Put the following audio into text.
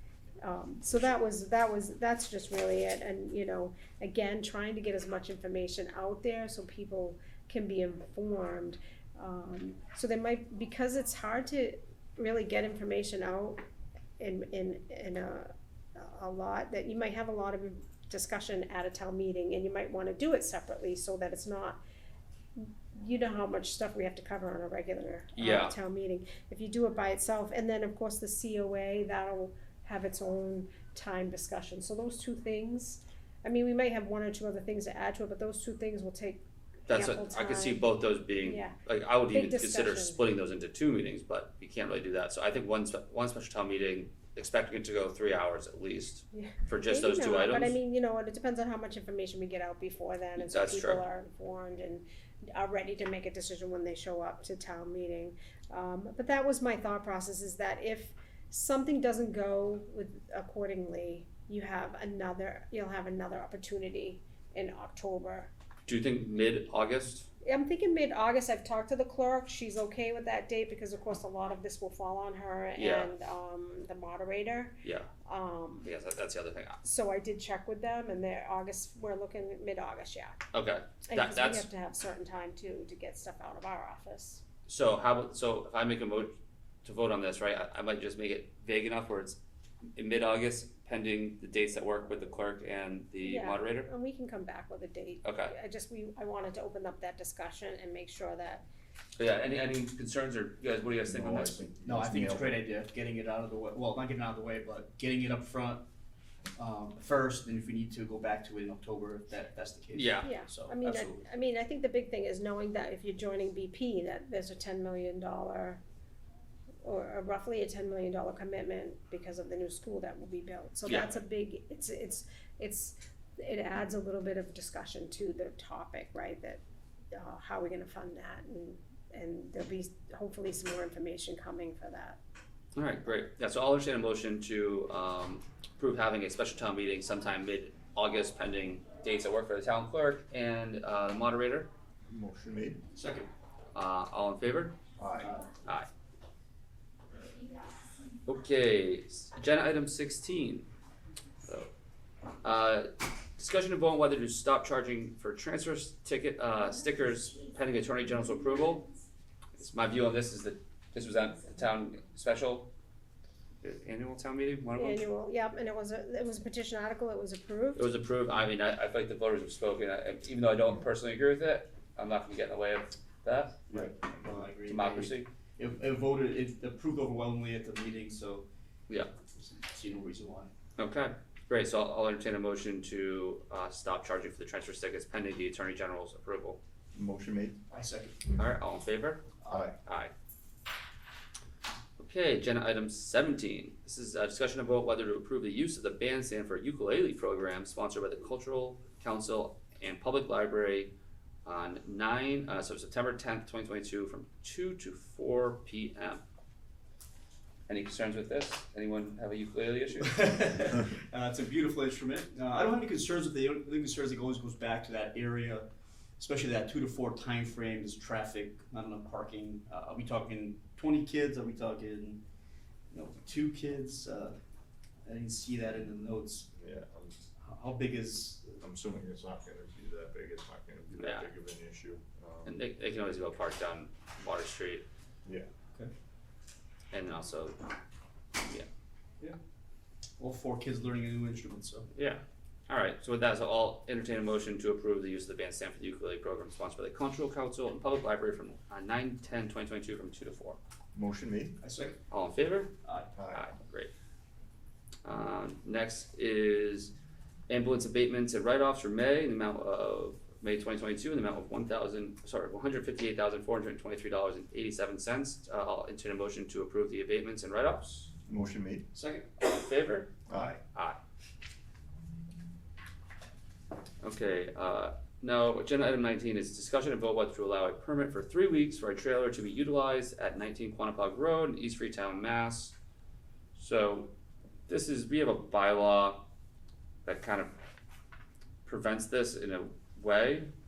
Um, so that was, that was, that's just really it, and, you know, again, trying to get as much information out there so people can be informed. Um, so they might, because it's hard to really get information out in, in, in a, a lot, that you might have a lot of discussion at a town meeting, and you might wanna do it separately so that it's not, you know how much stuff we have to cover on a regular, Yeah. uh, town meeting. If you do it by itself, and then, of course, the COA, that'll have its own time discussion. So those two things, I mean, we might have one or two other things to add to it, but those two things will take, That's, a- Ample I could see time. both those being, yeah, like, I would Big even consider discussion. splitting those into two meetings, but you can't really do that. So I think one, spe- one special town meeting, expecting it to go three hours at least Yeah. for just Maybe those two not, items. But I mean, you know, it depends on how much information we get out before then, and so That's people true. are informed and are ready to make a decision when they show up to town meeting. Um, but that was my thought process, is that if something doesn't go with accordingly, you have another, you'll have another opportunity in October Do you think mid-August? I'm thinking mid-August, I've talked to the clerk, she's okay with that date, because of course, a lot of this will fall on her Yeah. and, um, the moderator. Yeah. Um, Yes, that- that's the other thing. so I did check with them, and they're August, we're looking at mid-August, yeah. Okay, And That- 'cause we that's- have to have certain time too, to get stuff out of our office. so how, about so if I make a mo, to vote on this, right, I, I might just make it vague enough where it's in mid-August pending the dates that work with the clerk and the Yeah. moderator? And we can come back with a date. Okay. I just, we, I wanted to open up that discussion and make sure that, But yeah, any, any concerns or, you guys, what do you guys think on No, I this? think- No, I think it's a great idea, getting it out of the way, well, not getting it out of the way, but getting it up front, um, first, and if we need to go back to it in October, if that, that's the case. Yeah, yeah. So, I mean, I, absolutely. I mean, I think the big thing is knowing that if you're joining BP, that there's a ten million dollar or a roughly a ten million dollar commitment because of the new school that will be built. So Yeah. that's a big, it's, it's, it's, it adds a little bit of discussion to the topic, right? That, uh, how are we gonna fund that and, and there'll be hopefully some more information coming for that. All right, great. Yeah, so I'll entertain a motion to um, approve having a special town meeting sometime mid-August pending dates that work for the town clerk and uh, the moderator. Motion made. Second. Uh, all in favor? Aye. Aye. Okay, s- agenda item sixteen. So, uh, discussion of vote on whether to stop charging for transfer s- ticket, uh, stickers pending attorney general's approval. It's my view on this is that this was at the town special, uh, annual town meeting, one of them. Annual, yep, and it was a, it was a petition article, it was approved. It was approved, I mean, I, I feel like the voters have spoken, I, I- even though I don't personally agree with it, I'm not gonna get in the way of that, No, I agree. democracy. It, it voted, it approved overwhelmingly at the meeting, so. Yeah. See no reason why. Okay, great, so I'll I'll entertain a motion to uh stop charging for the transfer tickets pending the Attorney General's approval. Motion made. I second. Alright, all in favor? Aye. Aye. Okay, agenda item seventeen, this is a discussion about whether to approve the use of the bandstand for ukulele program sponsored by the Cultural Council and Public Library on nine, uh so September tenth, twenty twenty-two, from two to four P M. Any concerns with this? Anyone have a ukulele issue? uh, it's a beautiful instrument. Uh, I don't have any concerns with the, the only concerns that always goes back to that area, especially that two to four time frame is traffic, not enough parking. Uh, are we talking 20 kids? Are we talking, you know, two kids? Uh, I didn't see that in the notes. Yeah, I'm, How- How big is? I'm assuming it's not gonna be that big, it's not gonna be Yeah. that big of an issue. Um, And they, they can always go park down Water Street. Yeah. Okay. And then also, All four kids learning a new instrument, so. yeah. All right. So with that, so I'll entertain a motion to approve the use of the bandstand for the ukulele program sponsored by the Cultural Council and Public Library from uh, 9, 10, 2022 from 2 to 4. Motion made. I second. All in favor? Aye. Great. Um, next is ambulance abatements and write-offs for May in the amount of, May twenty twenty-two, in the amount of one thousand, sorry, one hundred fifty-eight thousand, four hundred and twenty-three dollars and eighty-seven cents. Uh, I'll entertain a motion to approve the abatements and write-offs. Motion made. Second. All in favor? Aye. Okay, uh, now, agenda item nineteen is discussion and vote whether to allow a permit for three weeks for a trailer to be utilized at nineteen Quantapug Road in East Freetown, Mass. So, this is, we have a bylaw that kind of prevents this in a way.